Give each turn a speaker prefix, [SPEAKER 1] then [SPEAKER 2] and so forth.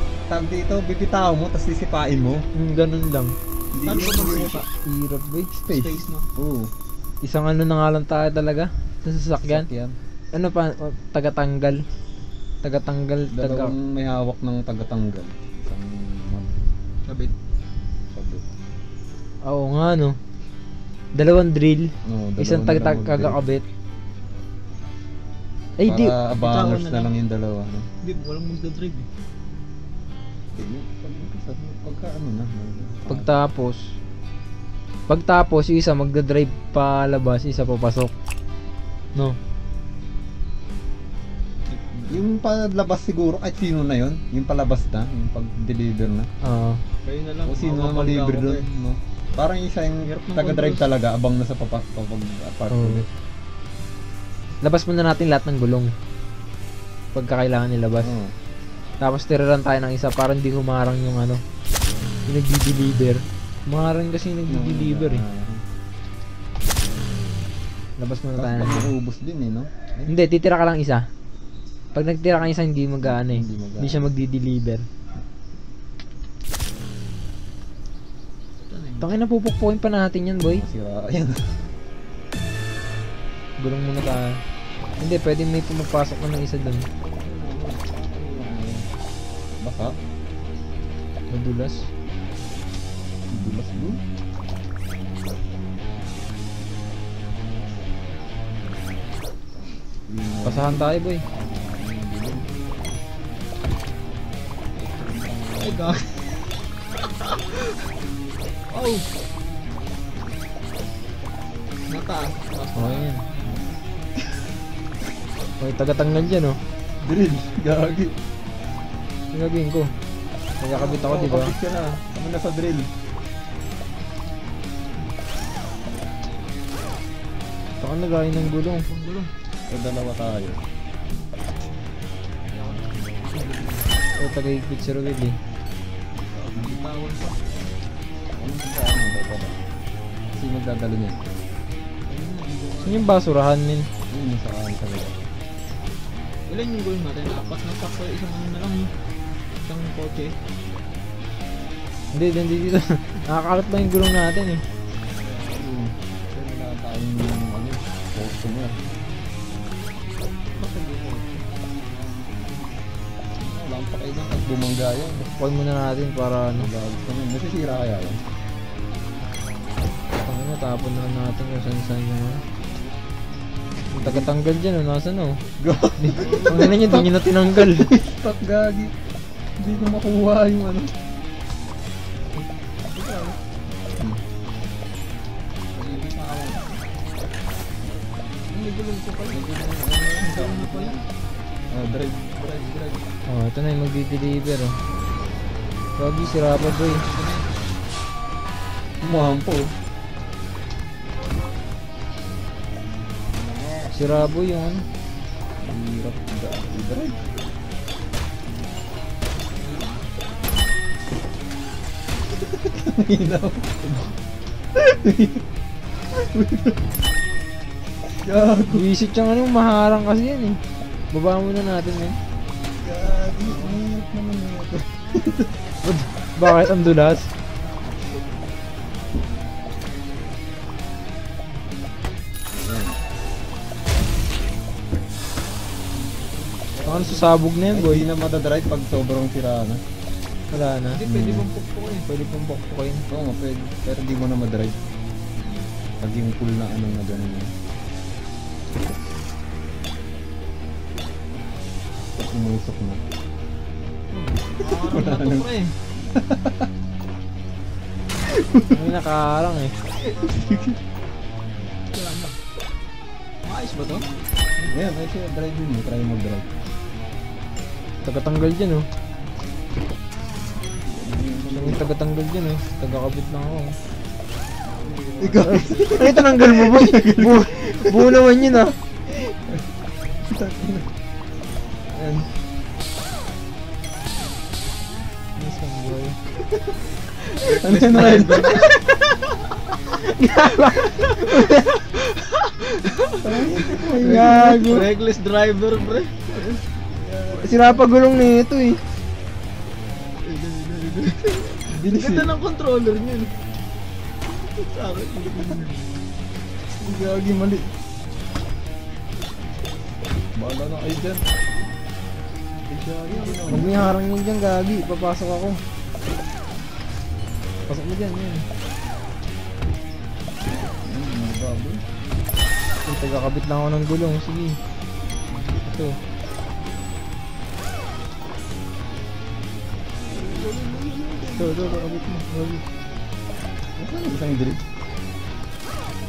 [SPEAKER 1] Tag dito, bibitaw mo, tapos sisipain mo.
[SPEAKER 2] Hmm, ganun lang.
[SPEAKER 3] Saan
[SPEAKER 1] yun yung-
[SPEAKER 3] magsipa?
[SPEAKER 2] Hirap, boy.
[SPEAKER 1] Space.
[SPEAKER 3] Space no.
[SPEAKER 1] Oo.
[SPEAKER 2] Isang ano na nga lang tayo talaga. Sa sasakyan.
[SPEAKER 1] Yan.
[SPEAKER 2] Ano pa? Tagatanggal. Tagatanggal. Taga...
[SPEAKER 1] Dalawang may hawak ng tagatanggal. Isang mag-
[SPEAKER 3] Kabit.
[SPEAKER 1] sabi.
[SPEAKER 2] Oo nga, no. Dalawang drill.
[SPEAKER 1] No,
[SPEAKER 2] Isang
[SPEAKER 1] dalawa na lang
[SPEAKER 2] tag
[SPEAKER 1] mag-drill.
[SPEAKER 2] kagakabit. Ay, di.
[SPEAKER 1] Para abangers
[SPEAKER 3] na
[SPEAKER 1] na
[SPEAKER 3] lang.
[SPEAKER 1] lang yung dalawa. No?
[SPEAKER 3] Hindi, walang magdadrive eh.
[SPEAKER 1] Hindi, pag, pagka ano na.
[SPEAKER 2] Pagtapos. Pagtapos, yung isa magdadrive palabas, isa papasok. No.
[SPEAKER 1] Yung palabas siguro, kahit sino na yon yung palabas na, yung pag-deliver na.
[SPEAKER 2] Oo.
[SPEAKER 3] Kayo na lang.
[SPEAKER 1] O sino na
[SPEAKER 3] ako
[SPEAKER 1] doon,
[SPEAKER 3] eh.
[SPEAKER 1] no? Parang isa yung taga-drive talaga, abang na sa papa, papag-apart
[SPEAKER 2] Oo.
[SPEAKER 1] ulit.
[SPEAKER 2] labas muna natin lahat ng gulong. Pagka kailangan nilabas.
[SPEAKER 1] Oo.
[SPEAKER 2] Tapos tiraran tayo ng isa para hindi humarang yung ano. Yung nagdi-deliver. Humarang kasi yung nagdi-deliver eh. Labas muna tayo
[SPEAKER 1] Tapos mag-uubos din eh, no?
[SPEAKER 2] Hindi, titira ka lang isa. Pag nagtira ka ng isa, hindi mag-ano eh.
[SPEAKER 1] Hindi mag-aano.
[SPEAKER 2] Hindi siya magdi-deliver. Tangin na pupukpukin pa natin yan, boy.
[SPEAKER 1] Masira yan.
[SPEAKER 2] Gulong muna tayo. Hindi, pwede may pumapasok na ng isa dun.
[SPEAKER 1] Basa?
[SPEAKER 2] Madulas.
[SPEAKER 1] Dulas doon?
[SPEAKER 2] Pasahan tayo, boy.
[SPEAKER 3] Ay, gag. oh! Mataas.
[SPEAKER 2] Okay yan. Okay, tagatanggal dyan, oh.
[SPEAKER 1] Drill, gagi.
[SPEAKER 2] Ang gagawin ko. Magkakabit ako, di ba?
[SPEAKER 1] Kapit ka na. Kami na sa drill.
[SPEAKER 2] Saka nagayin ng gulong.
[SPEAKER 3] Ang gulong.
[SPEAKER 1] O dalawa tayo.
[SPEAKER 2] O, tagahigpit si Ruel, eh.
[SPEAKER 3] Bitawan pa.
[SPEAKER 1] Kasi magdadalo niya.
[SPEAKER 2] Saan yung basurahan, min?
[SPEAKER 1] Yun yung sa akin sa baba.
[SPEAKER 3] Ilan yung gawin natin? Apat na sakto, isang ano na lang. Isang kotse.
[SPEAKER 2] Hindi, hindi dito. Nakakalat lang yung gulong natin, eh.
[SPEAKER 1] Kaya wala tayong ano.
[SPEAKER 3] Basta dito.
[SPEAKER 1] Wala akong pakailan at bumangga yan.
[SPEAKER 2] Huwag muna natin para, ano.
[SPEAKER 1] Nasisira kaya yan.
[SPEAKER 2] Ang na, tapon na lang natin kung saan saan yung ano. Yung tagatanggal dyan, oh. Nasaan, oh?
[SPEAKER 1] Gagi.
[SPEAKER 2] Ang ina niya, di niya na tinanggal.
[SPEAKER 1] Stop gagi. Hindi ko makuha yung ano.
[SPEAKER 3] Hindi. Ang. Ang.
[SPEAKER 1] Ah, drive, drive, drive.
[SPEAKER 2] oh, ito na yung magdi-deliver, oh. Gagi, sira pa, boy.
[SPEAKER 1] Umampo.
[SPEAKER 2] Sira, boy, yung ano.
[SPEAKER 1] Hirap gagi. Drive. Hinaw. Gago.
[SPEAKER 2] Visit yung ano, maharang kasi yan, eh. Baba muna natin, eh.
[SPEAKER 1] Gagi. Ang hirap naman ito.
[SPEAKER 2] Bakit ang dulas? Ano sasabog na yan, boy?
[SPEAKER 1] Hindi na madadrive pag sobrang sira na.
[SPEAKER 2] Wala na.
[SPEAKER 3] Hindi pwede bang pukpukin.
[SPEAKER 2] Pwede pong pokpokin.
[SPEAKER 1] Oo nga, pwede. Pero di mo na madrive. Pag yung full na ano na ganun yun. Umusok na.
[SPEAKER 3] Nakakarang na.
[SPEAKER 2] May nakaharang eh.
[SPEAKER 3] Wala. Maayos ba to?
[SPEAKER 1] Ay siya, drive yun mo. Try mag-drive.
[SPEAKER 2] Tagatanggal dyan oh. May tagatanggal dyan eh. Tagakabit lang ako.
[SPEAKER 1] Ikaw!
[SPEAKER 2] Ay, tinanggal mo boy! Bu buo naman yun ah.
[SPEAKER 1] Ayan.
[SPEAKER 2] Yes, ang boy.
[SPEAKER 1] Ano yan, Ryan?
[SPEAKER 2] Gago.
[SPEAKER 3] Reckless driver pre.
[SPEAKER 2] Sira pa gulong nito eh.
[SPEAKER 1] Bilis
[SPEAKER 3] ganda
[SPEAKER 1] eh.
[SPEAKER 3] ng controller niya. Sa akin, na.
[SPEAKER 1] Gagi, mali. Bahala na kayo dyan. Na.
[SPEAKER 2] Huwag may harang yun dyan, gagi. Papasok ako. Pasok mo dyan, yun.
[SPEAKER 1] Hmm, baboy.
[SPEAKER 2] Ay, tagakabit lang ako ng gulong. Sige. Ito. Ito, ito, kakabit mo. Gagi.
[SPEAKER 1] Nasaan yung isang drill?